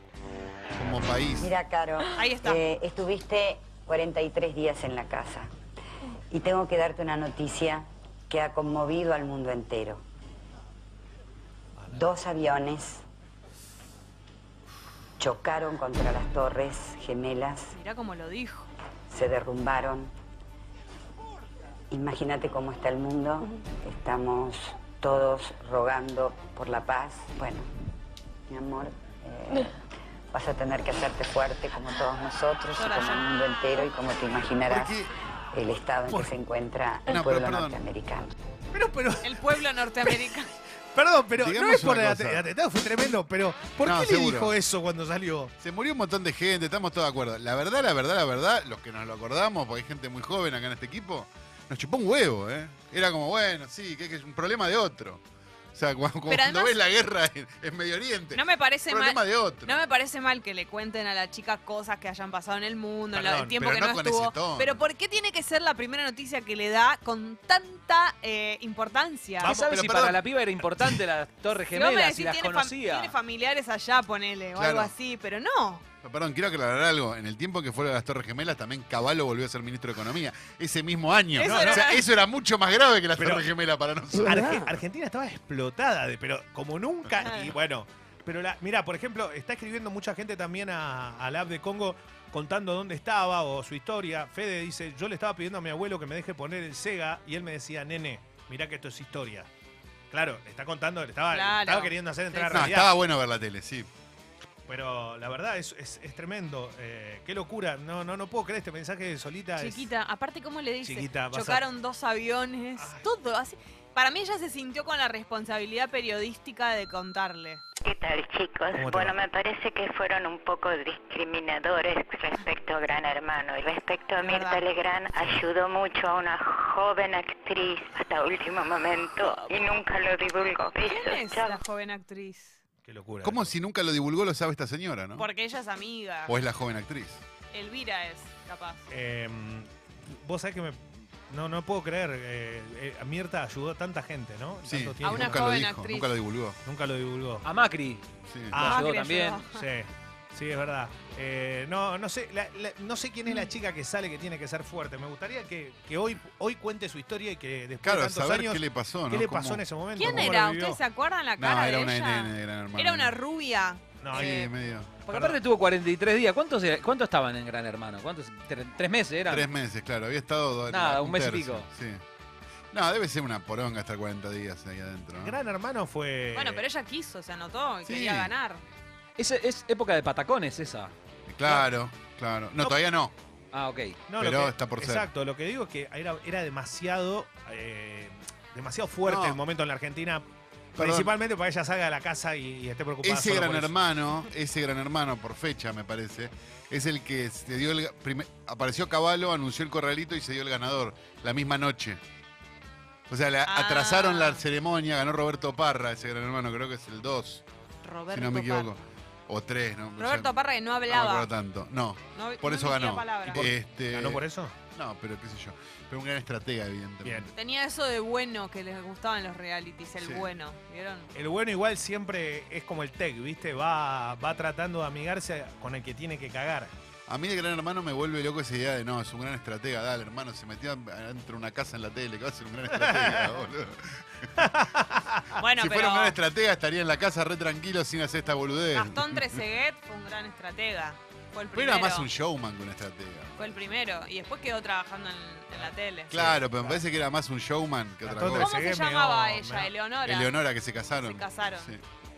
como país. Mira, Caro. Ahí está. eh, estuviste 43 días en la casa. Y tengo que darte una noticia que ha conmovido al mundo entero. Dos aviones chocaron contra las torres gemelas, Mirá cómo lo dijo. se derrumbaron. Imagínate cómo está el mundo. Estamos todos rogando por la paz. Bueno, mi amor, eh, vas a tener que hacerte fuerte como todos nosotros y Llora, como el llora. mundo entero y como te imaginarás Porque- el estado en Por- que se encuentra No, el pero pueblo perdón. norteamericano. Pero, pero, El pueblo norteamericano. perdón, pero Digamos no es por una el cosa. ate- el atentado, fue tremendo, pero ¿por No, qué le seguro. dijo eso cuando salió? Se murió un montón de gente, estamos todos de acuerdo. La verdad, la verdad, la verdad, los que nos lo acordamos, porque hay gente muy joven acá en este equipo, nos chupó un huevo, ¿eh? Era como, bueno, sí, que que es un problema de otro. O sea, cu- cuando, además- ves la guerra en, en Medio Oriente, No me parece problema mal. de otro. No me parece mal que le cuenten a la chica cosas que hayan pasado en el mundo, en la- Perdón, el tiempo pero que no no, con ese tono. estuvo. Pero ¿por qué tiene que ser la primera noticia que le da con tanta eh, importancia? Vamos, ¿Qué sabes pero si perdón. para la piba era importante las Torres Si vos me Gemelas, si, decís las tiene, fam- conocía? tiene familiares allá, ponele, o Claro. algo así, pero no. Ah, Perdón, quiero aclarar algo. En el tiempo que fue lo de las Torres Gemelas, también Caballo volvió a ser ministro de Economía. Ese mismo año. Eso O sea, era- eso era mucho más grave que las Pero- Torres Gemelas para nosotros. Arge- Argentina estaba explotada, de, pero como nunca. Y bueno, pero la, mira, por ejemplo, está escribiendo mucha gente también a- al app de Congo contando dónde estaba o su historia. Fede dice, yo le estaba pidiendo a mi abuelo que me deje poner el Sega y él me decía, nene, mirá que esto es historia. Claro, le está contando, le estaba, le Claro. estaba queriendo hacer entrar a Sí, No, realidad. estaba bueno ver la tele, sí. Pero la verdad es, es- es tremendo. eh, qué locura. No, no, no puedo creer este mensaje solita. es- Chiquita, aparte, ¿cómo le dice? Chiquita, vas a- Chocaron dos aviones, Ay. todo así. Para mí ella se sintió con la responsabilidad periodística de contarle. ¿Qué tal, chicos? ¿Cómo te Bueno, va? me parece que fueron un poco discriminadores respecto a Gran Hermano. Y respecto a Es verdad. Mirta Legrand, ayudó mucho a una joven actriz hasta último momento y nunca lo divulgó. ¿Quién Besos, es chao. la joven actriz? Qué locura. ¿Cómo si nunca lo divulgó lo sabe esta señora, no? Porque ella es amiga. ¿O es la joven actriz? Elvira es, capaz. Eh, vos sabés que me. No, no puedo creer. eh, eh, Mirta ayudó a tanta gente, ¿no? Sí, Tanto A tiempo. una nunca lo joven dijo, actriz. nunca lo divulgó. Nunca lo divulgó. A Macri. Sí. Ah, lo ayudó Macri también. ayudó. Sí, sí, es verdad. Eh, no, no sé, la- la- no sé quién es la chica que sale que tiene que ser fuerte. Me gustaría que, que hoy, hoy cuente su historia y que después Claro, de tantos saber años. qué le pasó, ¿no? ¿Qué le Cómo- pasó en ese momento? ¿Quién ¿Cómo lo era? vivió? ¿Ustedes se acuerdan la No, cara era de una ella? nene de Gran Hermano. Era una rubia. No, Sí, eh, medio. Porque Perdón. aparte tuvo 43 días. ¿Cuántos, era- cuántos estaban en Gran Hermano? ¿Cuántos? Tre- ¿Tres meses eran? Tres meses, claro. Había estado. do- Nada, un mes y tercio, pico. Sí. No, debe ser una poronga estar 40 días ahí adentro. ¿no? Gran hermano fue. Bueno, pero ella quiso, se anotó y Sí. quería ganar. Es, es época de patacones esa. Claro, claro. No, No. todavía no. Ah, ok. No, pero lo que- está por ser. Exacto, lo que digo es que era, era demasiado, eh, demasiado fuerte No. el momento en la Argentina. Perdón. Principalmente para que ella salga de la casa y, y esté preocupada. Ese solo gran por eso. hermano, ese gran hermano, por fecha me parece, es el que se dio el. ga- prime- apareció Caballo, anunció el corralito y se dio el ganador la misma noche. O sea, la- Ah. atrasaron la ceremonia, ganó Roberto Parra, ese gran hermano, creo que es el 2, Roberto si no me equivoco. Parra. O 3, ¿no? O sea, Roberto Parra que no No me hablaba. acuerdo tanto. No, No- por no eso emitía ganó. palabra. Este, ¿Ganó Ah, por eso? No, pero qué sé yo. Pero un gran estratega, evidentemente. Bien. Tenía eso de bueno que les gustaban los realities, el Sí. bueno. ¿Vieron? El bueno igual siempre es como el tech, ¿viste? Va, va tratando de amigarse con el que tiene que cagar. A mí de gran hermano me vuelve loco esa idea de no, es un gran estratega, dale, hermano, se metió dentro de una casa en la tele, que va a ser un gran estratega, boludo. Bueno, Ah, si fuera pero un gran estratega estaría en la casa re tranquilo sin hacer esta boludez. Gastón Trezeguet fue un gran estratega. Fue el Pero primero. era más un showman que un estratega. Fue el primero. Y después quedó trabajando en, en la tele. Claro, pero me parece que era más un showman que otra Gastón cosa. ¿Cómo Trezeguet se me- llamaba oh, ella? me- Eleonora. Eleonora, que se casaron. Se casaron. Sí,